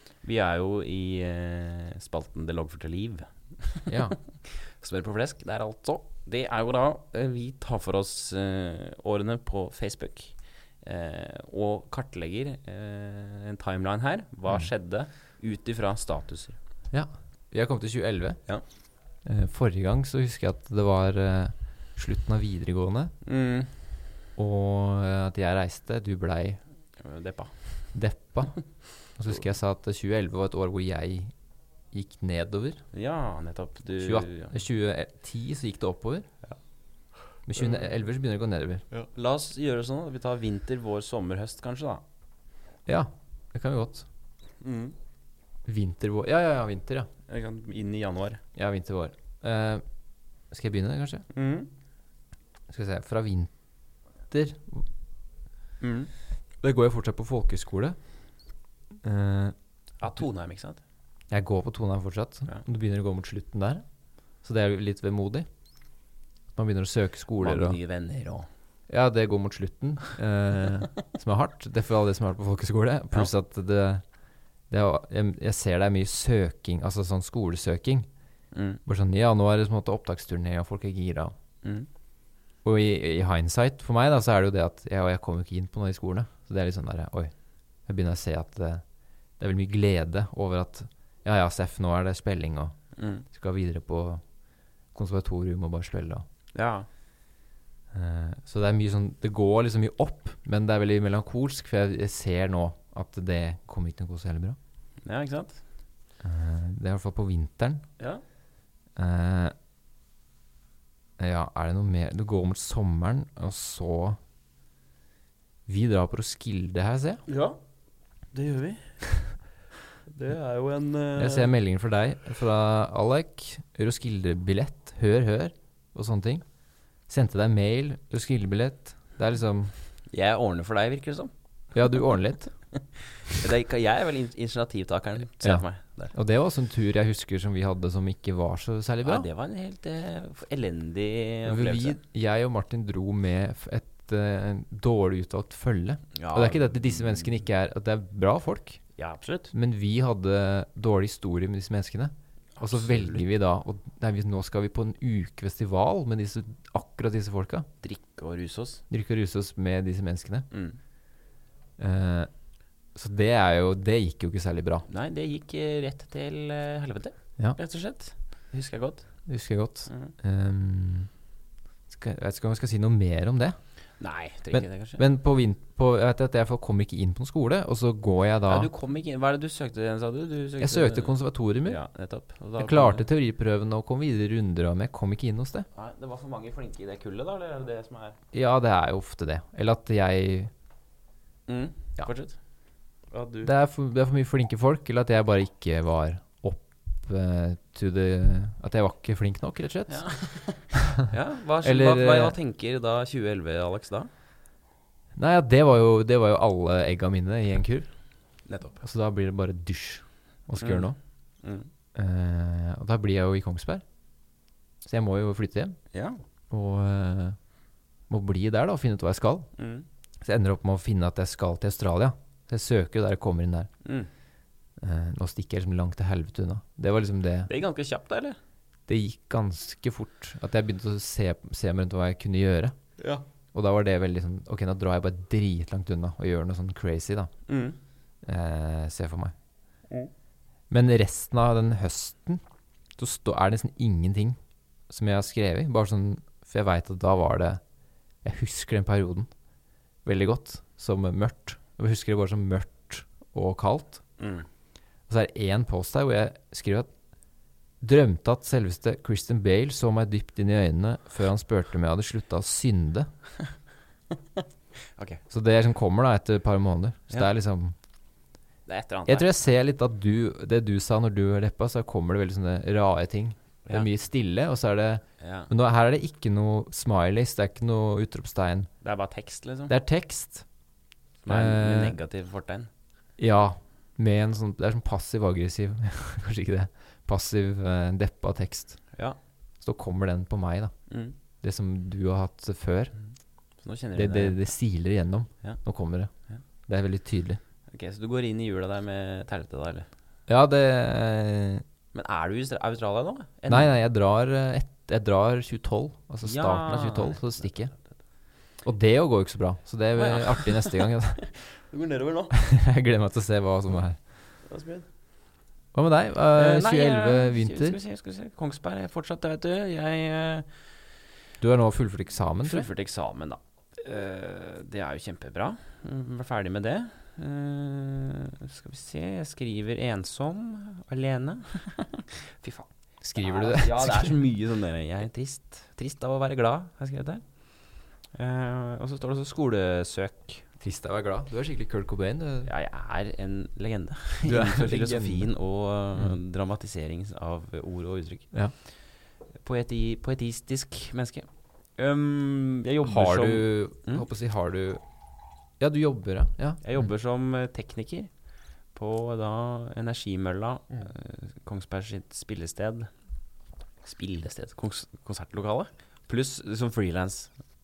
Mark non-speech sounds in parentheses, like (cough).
Vi er jo i eh, spalten Det loggførte liv. Ja. Smør på flesk, det er altså. Det er jo da eh, vi tar for oss eh, årene på Facebook. eh, og kartlegger eh, en timeline her. Hva skjedde ut ifra statuser? ja. Vi har kommet til 2011. Ja. Eh, Forrige gang så husker jeg at det var eh, slutten av videregående, Mm. og eh, at jeg reiste. Du blei Deppa. deppa. Og så husker jeg sa at 2011 var et år hvor jeg gikk nedover. Ja, nettopp. Du, 2018, 2010 så gikk det oppover. Men 2011 så begynner det å gå nedover. Ja. La oss gjøre sånn at vi tar vinter, vår, sommer, høst, kanskje, da. Ja, det kan vi godt. Mm. Vinter, vår Ja, ja, ja, vinter, ja. Ikke sant? Inn i januar. Ja, vinter, vår. Eh, skal jeg begynne, kanskje? Skal vi se Fra vinter Mm. Da går jeg fortsatt på folkehøyskole. Eh, Ja, Toneheim, ikke sant? jeg går på Toneheim fortsatt. Ja. Det begynner å gå mot slutten der. Så det er jo litt vemodig. Man begynner å søke skoler Mange og nye venner og Ja, det går mot slutten, eh, som er hardt. Det er for alle de som har vært på folkeskole. Pluss at det, det er, jeg, jeg ser det er mye søking, altså sånn skolesøking. mm. Bare sånn, ja, nå er det på en måte opptaksturné, og folk er gira. Mm. Og i, i hindsight for meg, da, så er det jo det at jeg, og jeg kommer jo ikke inn på noe i skolene. Så det er litt sånn der, oi. Jeg begynner å se at det, det er veldig mye glede over at ja, ja, Steff, nå er det spilling, og Mm. skal videre på konservatorium og bare spille. og Ja. Eh, Så det er mye sånn Det går liksom mye opp, men det er veldig melankolsk, for jeg, jeg ser nå at det kommer ikke til å gå så heller bra. ja, ikke sant? Eh, Det er i hvert fall på vinteren. Ja. Eh, ja, er det noe mer Det går mot sommeren, og så Vi drar på Roskilde her, ser jeg. det gjør vi. (laughs) Det er jo en eh, Jeg ser meldinger fra deg, fra Alec. Roskilde-billett, hør, hør, og sånne ting. Sendte deg mail, Roskilde-billett. Det er liksom Jeg ordner for deg, virker det som. Ja, du ordner litt. Det er, ikke- jeg er vel in- initiativtakeren, ser Ja. jeg for meg. Der. Og det var også en tur jeg husker som vi hadde som ikke var så særlig Ja, bra. det var en helt eh, elendig Hvor vi, opplevelse. jeg og Martin dro med f- et eh, dårlig utvalgt følge. Ja, Og det er ikke det at disse menneskene ikke er At det er bra folk, ja, absolutt. men vi hadde dårlig historie med disse menneskene. Og så velger vi da og nei, vi- Nå skal vi på en ukefestival med disse, akkurat disse folka. Drikke og ruse oss. Drikke og ruse oss med disse menneskene. Mm. Eh, så det er jo Det gikk jo ikke særlig bra. Nei, det gikk eh, rett til eh, helvete, Ja. rett og slett. Det husker jeg godt. Det husker jeg godt. Mm. Um, skal, jeg vet ikke om jeg skal si noe mer om det. Nei, trenger ikke det, kanskje. Men på vint... På, jeg vet at jeg kom ikke inn på en skole, og så går jeg da ja, du kom ikke inn. Hva er det du søkte igjen, sa du? du søkte, Jeg søkte konservatoriumer. Ja, nettopp. Og da Jeg kom klarte det. teoriprøven og kom videre i runder, og- men jeg kom ikke inn hos det. Nei, det var for mange flinke i det kullet, da? Eller er det det som er Ja, det er jo ofte det. Eller at jeg mm. Ja. Fortsett. Ja, du. Det er for, det er for mye flinke folk, eller at jeg bare ikke var opp eh, to the At jeg var ikke flink nok, rett og slett. Ja. Ja, hva, Eller, hva, hva, hva eh, tenker da 2011, Alex, da? Nei, ja, det var, jo, det var jo alle egga mine i en kurv. Nettopp. Så da blir det bare dusj. Hva skal jeg gjøre nå? Mm. Eh, og da blir jeg jo i Kongsberg. Så jeg må jo flytte hjem. Ja. Og eh, må bli der da og finne ut hva jeg skal. Mm. Så jeg ender opp med å finne at jeg skal til Australia. Så jeg søker jo der jeg kommer inn der. Mm. Eh, nå stikker jeg liksom langt til helvete unna. Det var liksom det. Det gikk ganske kjapt, da, eller? Det gikk ganske fort at jeg begynte å se, se meg rundt hva jeg kunne gjøre. Ja. Og da var det veldig sånn Ok, nå drar jeg bare dritlangt unna og gjør noe sånn crazy, da. Mm. Eh, ser jeg for meg. Mm. Men resten av den høsten så stå, er det nesten ingenting som jeg har skrevet. Bare sånn, for jeg veit at da var det Jeg husker den perioden veldig godt som mørkt. Jeg husker det bare som mørkt og kaldt. Mm. Og så er det én post her hvor jeg skriver at Drømte at selveste Christian Bale så meg dypt inn i øynene før han spurte om jeg hadde slutta å synde. Ok. Så det som kommer da etter et par måneder. Så Ja. det er liksom Det er et eller annet Jeg tror jeg ser litt at du Det du sa når du er deppa, så kommer det veldig sånne rare ting. Det Ja. er mye stille, og så er det der. Ja. Men nå, her er det ikke noe smileys, det er ikke noe utropstegn. Det er bare tekst, liksom. Det er tekst. Med, med Eh, negativ fortegn. Ja. Med en sånn Det er sånn passiv-aggressiv (laughs) Kanskje ikke det. Passiv, eh, deppa tekst. Ja. Så kommer den på meg, da. Mm. Det som du har hatt før. Så nå kjenner Det, du det, deg det siler igjennom. Ja. Nå kommer det. Ja. Det er veldig tydelig. Ok, Så du går inn i jula der med teltet, da, eller? Ja, det eh, Men er du i Austra- Australia nå? Eller? Nei, nei, jeg drar, eh, et, jeg drar 2012. Altså Ja. starten av 2012, så stikker jeg. Og det jo går jo ikke så bra, så det Å, blir ja. artig neste (laughs) gang. Du går nedover nå. Jeg gleder meg til å se hva som er. Asbjørn. Hva med deg? Eh, Eh, nei, 2011 jeg- Skal vinter. vi se, skal vi se. Kongsberg er fortsatt der, vet du. Jeg eh, Du har nå fullført eksamen, tror jeg. fullførte eksamen, da. Eh, det er jo kjempebra. Mhm. Mm, Var ferdig med det. Eh, skal vi se Jeg skriver ensom, alene. Fy faen. Skriver Ja, du det? Ja, det er så mye sånn der Jeg er trist. Trist av å være glad, har jeg skrevet der. Eh, og så står det også skolesøk. (laughs) Trist av å være glad. Du er skikkelig Kurt Cobain. Du. Ja, jeg er en (laughs) legende Du er innenfor en legende. filosofien og eh, Mm. dramatisering av ord og uttrykk. Ja. Poeti, poetistisk menneske. Um, jeg jobber Har som du Mm? Håper å si, har du Ja, du jobber, ja. ja. Jeg jobber som eh, tekniker på da Energimølla, Mm. eh, Kongsberg sitt spillested. Spillested Kongs Konsertlokale. Pluss som frilans